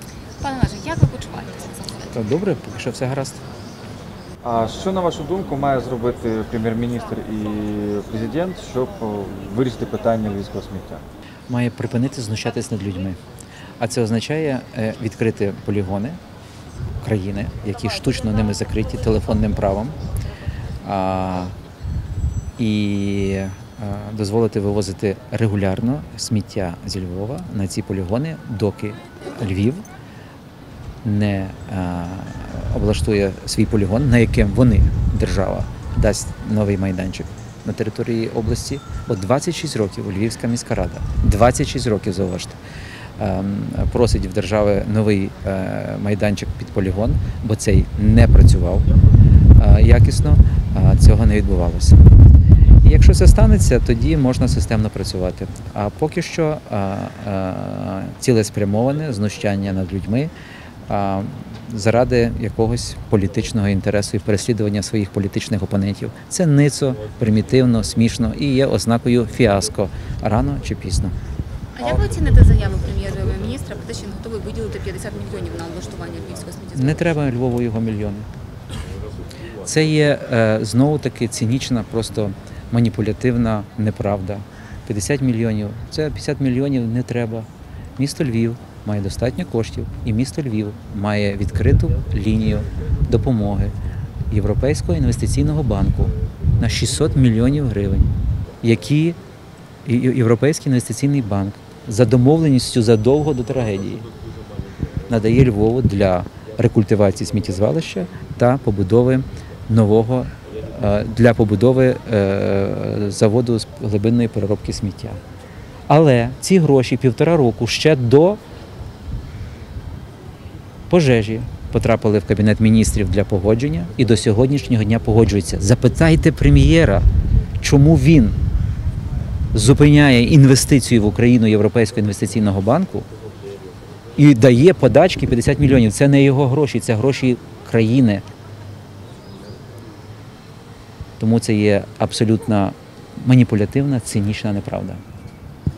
Пане Олеже, як ви почуваєтеся? Та добре, поки що все гаразд. А що на вашу думку має зробити прем'єр-міністр і президент, щоб вирішити питання львівського сміття? Має припинити знущатись над людьми. А це означає е, відкрити полігони країни, які штучно ними закриті телефонним правом, а, і е, дозволити вивозити регулярно сміття зі Львова на ці полігони, доки Львів не е, облаштує свій полігон, на яким вони, держава, дасть новий майданчик на території області. От 26 років Львівська міська рада, 26 років, зауважте, ем, просить в держави новий е, майданчик під полігон, бо цей не працював е, якісно, цього не відбувалося. Якщо це станеться, тоді можна системно працювати. А поки що цілеспрямоване знущання над людьми заради якогось політичного інтересу і переслідування своїх політичних опонентів. Це ницо, примітивно, смішно і є ознакою фіаско рано чи пізно. А як ви оціните заяву прем'єр-міністра про те, що він готовий виділити 50 мільйонів на облаштування львівського сміттєзвалища? Не треба Львову його мільйони. Це є е, знову таки цинічна, просто маніпулятивна неправда. 50 мільйонів. Це 50 мільйонів не треба. Місто Львів має достатньо коштів, і місто Львів має відкриту лінію допомоги Європейського інвестиційного банку на 600 мільйонів гривень, які Європейський інвестиційний банк за домовленістю задовго до трагедії надає Львову для рекультивації сміттєзвалища та побудови нового для побудови е, заводу з глибинної переробки сміття. Але ці гроші півтора року ще до пожежі потрапили в кабінет міністрів для погодження і до сьогоднішнього дня погоджуються. Запитайте прем'єра, чому він зупиняє інвестицію в Україну Європейського інвестиційного банку і дає подачки 50 мільйонів. Це не його гроші, це гроші країни. Тому це є абсолютно маніпулятивна, цинічна неправда.